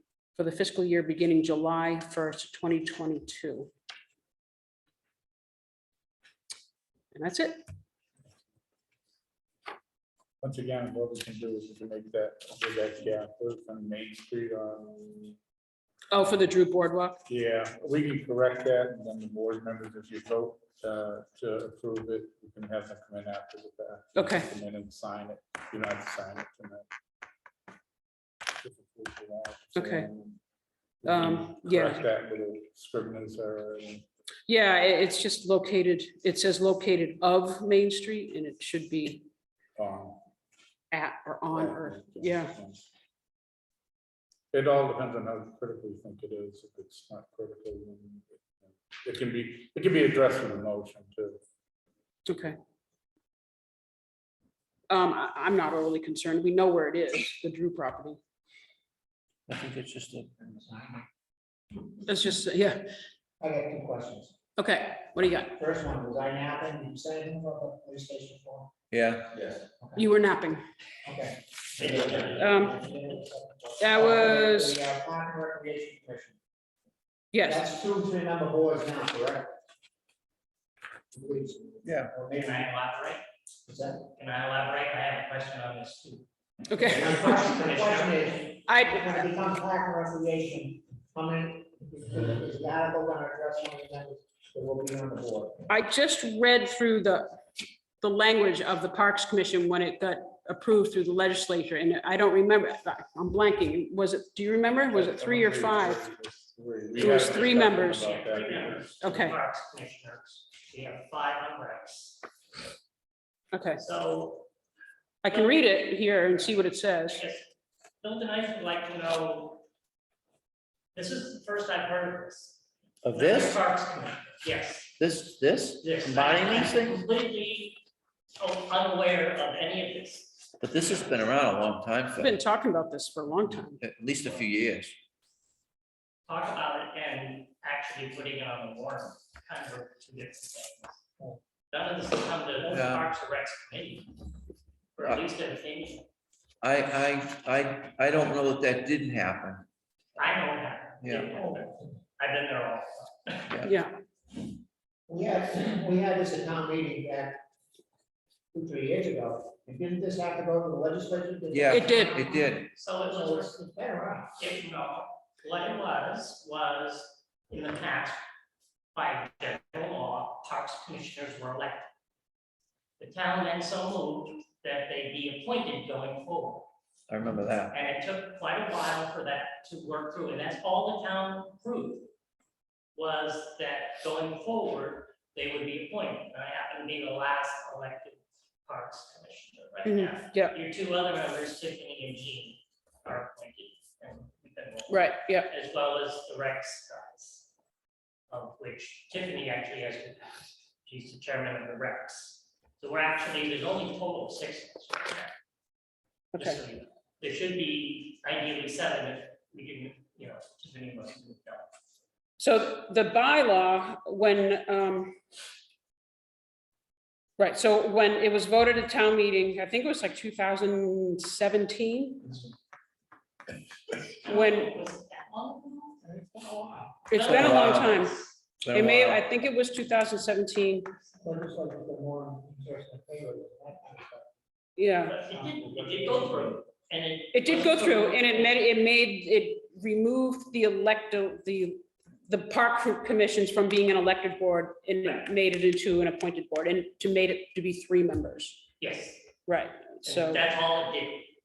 for the fiscal year beginning July first, twenty twenty-two. And that's it. Once again, what we can do is we can make that, make that gap from Main Street on, Oh, for the Drew Boardwalk. yeah, we can correct that, and then the board members, if you vote uh, to approve it, you can have them come in after the fact. Okay. Come in and sign it, you don't have to sign it tonight. Okay. So, Um, we can yeah. correct That little scrivener's error, and Yeah, i- it's just located, it says located of Main Street and it should be um, at or on or, yeah. It all depends on how critical you think it is. If it's not critical, then it- it can be, it can be addressed with a motion too. Okay. Um, I, I'm not overly concerned. We know where it is, the Drew property. I think it's just a. It's just, uh, yeah, I got two questions. okay, what do you got? First one, was I napping? Did you say anything about the police station floor? Yeah. Yes. You were napping. Okay. Um, that was- The uh, Park and Recreation Commission. Yes, That's two to the number boards now, correct? Please. Yeah. Okay, Can I elaborate? is that? Can I elaborate? I have a question on this too. okay. My question my question is, I, when it becomes Park and Recreation, how many, is the article gonna address one of them that will be on the board? I just read through the, the language of the Parks Commission when it got approved through the legislature, and I don't remember, I'm blanking. Was it, do you remember? Was it three or five? It was three members. Three members, two Okay. Parks commissioners, we have five on reps. Okay, So I can read it here and see what it says. I guess, Bill and I would like to know, this is the first I've heard of this. Of this, Parks Commission, yes, this, this, this. combining these I'm things, Completely unaware of any of this. but this has been around a long time, I've been Phil. talking about this for a long time. at least a few years. Talk about it and actually putting it on the warrant, kind of two different things. None of this has come to Yeah. Uh, Parks and Recs committee. Or at least an opinion. I, I, I, I don't know that that didn't happen. I know that. Yeah. I've been there all. Yeah, We had, we had this at town meeting back two, three years ago, and didn't this have to go to the legislature? Yeah. It did. It did. So it So was, it's it's been around. if you know, what it was, was in the past, by general law, parks commissioners were elected. The town then so moved that they be appointed going forward. I remember that. And it took quite a while for that to work through, and that's all the town proved. Was that going forward, they would be appointed, and I happen to be the last elected parks commissioner right mhm, yeah, now. Your two other members, Tiffany and Jean, are appointed. and we've been one, right, yeah. As well as the Rex guys. Of which Tiffany actually has been, she's the chairman of the Rex. So we're actually, there's only a total of six. of us right now. Okay, Just so you know. There should be ideally seven if we can, you know, if anyone can move down. so the bylaw, when, um, right, so when it was voted at town meeting, I think it was like two thousand seventeen. When- Was it that long? ago? It's been a while. It's been a long time. It's been a It may, while. I think it was two thousand seventeen, Legislature for more interesting favor. that kind of stuff. yeah. But It did, it did go through and it. It did go through and it made, it made, it removed the electo, the, the park commissions from being an elected board and it made it into an appointed board and to made it to be three members. Yes. Right, so, That's all it did.